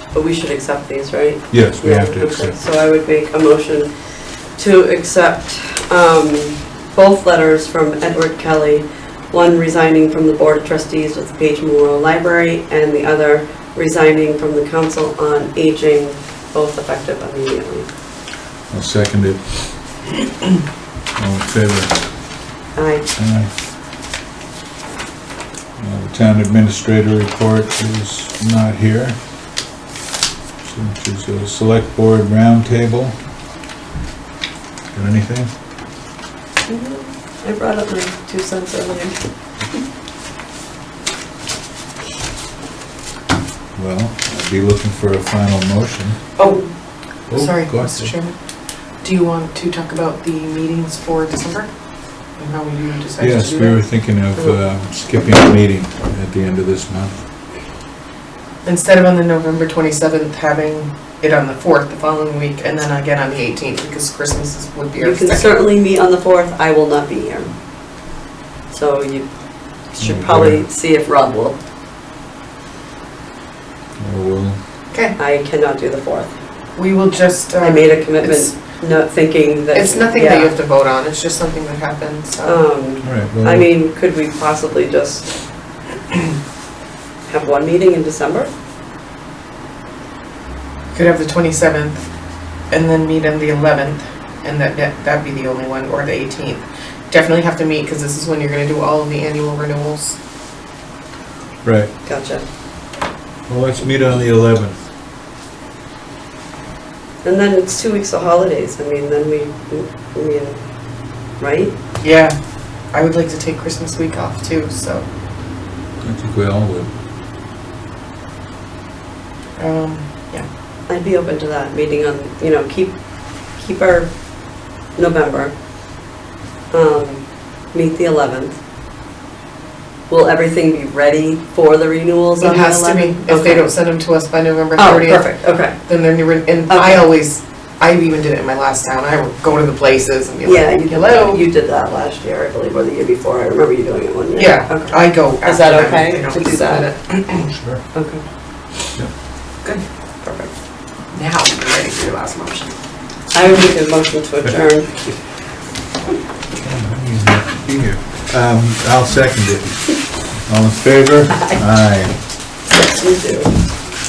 But we should accept these, right? Yes, we have Yeah, to okay. accept. So I would make a motion to accept um, both letters from Edward Kelly, one resigning from the Board of Trustees with the Page Memorial Library, and the other resigning from the Council on Aging, both effective immediately. I'll second it. All in favor? Aye. Aye. Uh, The town administrator report is not here. So which is a select board roundtable. Got anything? I brought up my two cents earlier. Well, I'd be looking for a final motion. Oh, Oh, sorry, go Mr. ahead. Chairman. Do you want to talk about the meetings for December? And how we do decide to Yes, do we were that? thinking of uh, skipping a meeting at the end of this month. Instead of on the November 27th, having it on the 4th, the following week, and then again on the 18th, because Christmas is- would be our You can second. certainly meet on the 4th, I will not be here. So you should Okay. probably see if Rob will. Or Oh, we'll, Okay, I cannot do the 4th. we will just, I um, made a commitment, it's- not thinking that. it's nothing that you yeah. have to vote on, it's just something that happens, so. Um, all right, I well, mean, could we possibly just have one meeting in December? Oh. You Could have the 27th, and then meet on the 11th, and that, that- that'd be the only one, or the 18th. Definitely have to meet, because this is when you're gonna do all of the annual renewals. right, Gotcha. well, let's meet on the 11th. And then it's two weeks of holidays, I mean, then we, I mean, right? Yeah, I would like to take Christmas week off too, so, I think we all would. um, I'd be open to that, meeting on, you know, keep, keep our November, um, meet the 11th. Will everything be ready for the renewals on it the 11th? has to be, if they Okay. don't send them to us by November Oh, thirtieth, perfect, okay. then they're new, and Okay. I always, I even did it in my last town, I would go to the places and be Yeah, like, you did that, hello. you did that last year, I believe, or the year before, I remember you doing it one year. Yeah, Okay, I go Is after that them okay if they don't to do submit that? it. Sure. okay. Perfect. Now, you're ready for your last motion. I would make a motion to adjourn. Be here. Um, I'll second it. All in favor? Aye. You do.